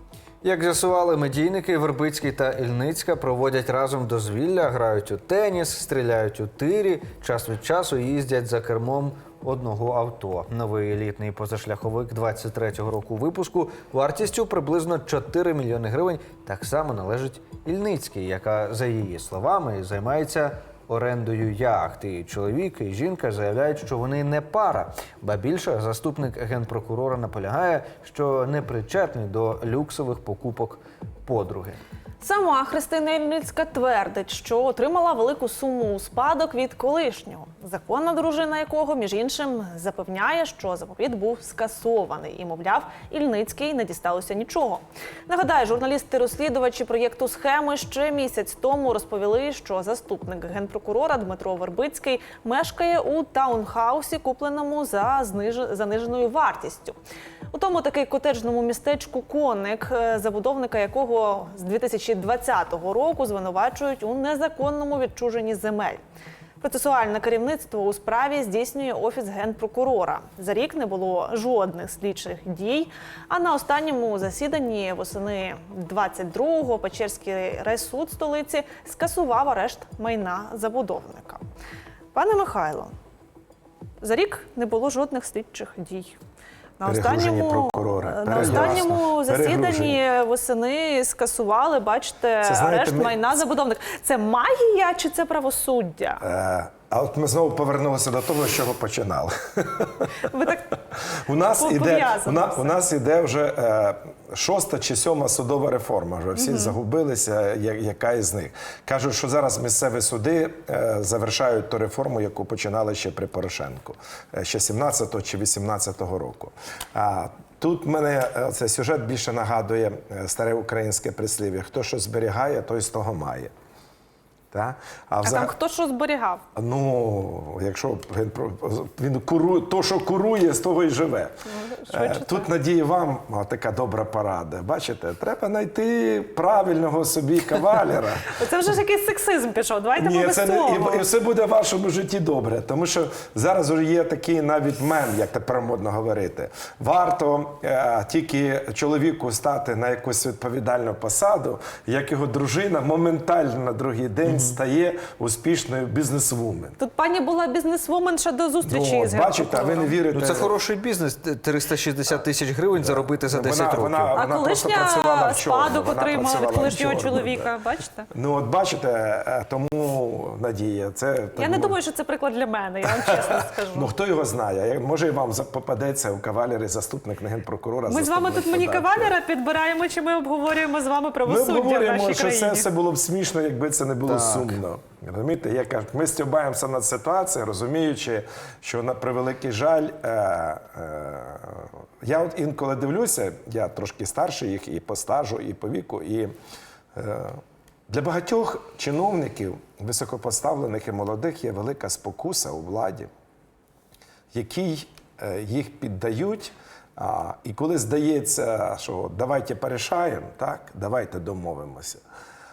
Як з'ясували медійники, Вербицький та Ільницька проводять разом дозвілля, грають у теніс, стріляють у тирі, час від часу їздять за кермом одного авто. Новий елітний позашляховик 23-го року випуску вартістю приблизно 4 мільйони гривень так само належить Ільницькій, яка, за її словами, займається орендою яхт. І чоловік і жінка заявляють, що вони не пара. Ба більше заступник генпрокурора наполягає, що не причетний до люксових покупок подруги. Сама Христина Ільницька твердить, що отримала велику суму у спадок від колишнього, законна дружина якого, між іншим, запевняє, що заповіт був скасований і, мовляв, Ільницький не дісталося нічого. Нагадаю, журналісти-розслідувачі проєкту схеми ще місяць тому розповіли, що заступник генпрокурора Дмитро Вербицький мешкає у таунхаусі, купленому за заниженою вартістю. У тому таки котеджному містечку Коник, е, забудовника якого з 2020 року звинувачують у незаконному відчуженні земель. Процесуальне керівництво у справі здійснює офіс генпрокурора. За рік не було жодних слідчих дій. А на останньому засіданні восени 22-го Печерський райсуд столиці скасував арешт майна забудовника. Пане Михайло, за рік не було жодних слідчих дій. На останньому, прокурори. на останньому засіданні восени скасували, бачите, Це, знаєте, арешт ми- майна забудовник. Це магія чи це правосуддя? Е, А от ми знову повернулися до того, з чого починали. Ви так У нас іде, у, на, у нас іде вже е, шоста чи сьома судова реформа. Вже всі загубилися, я- яка із них. Кажуть, що зараз місцеві суди е, завершають ту реформу, яку починали ще при Порошенку, е, ще 17-го чи 18-го року. А, Тут мене е, цей сюжет більше нагадує е, старе українське прислів'я: хто що зберігає, той з того має. Та? а вза- там хто що зберігав? Ну, якщо він, він курує, то, що курує, з того й живе. Швидше Тут надію вам о, така добра порада. Бачите, треба знайти правильного собі кавалера. Це вже ж якийсь сексизм пішов. Давайте Ні, це не і, і все буде в вашому житті добре. Тому що зараз вже є такий навіть мем, як тепер модно говорити. Варто е, тільки чоловіку стати на якусь відповідальну посаду, як його дружина моментально на другий день стає успішною бізнесвумен. Тут пані була бізнесвумен ще до зустрічі Ну, з бачите, а ви не вірите. Ну це хороший бізнес 360 тисяч гривень заробити за 10 Вона- років. вона- А просто колишня працювала в чорну, спадок вона отримала від колишнього чоловіка. Бачите? Ну от бачите, е, тому Надія, це Я так не думаю, що це приклад для мене, я вам чесно скажу. Ну хто його знає? Може і вам попадеться у кавалері заступник на генпрокурора. Ми з вами тут мені кавалера підбираємо, чи ми обговорюємо з вами Ми правосуддя в обговорюємо, нашій що країні? це все було б смішно, якби це не було Так. сумно. Розумієте, я кажу, ми стюбаємося над ситуацією, розуміючи, що на превеликий жаль, е, е, я от інколи дивлюся, я трошки старший їх і по стажу, і по віку. І е, для багатьох чиновників, високопоставлених і молодих, є велика спокуса у владі який е, їх піддають. А, і коли здається, що давайте порішаємо, так, давайте домовимося.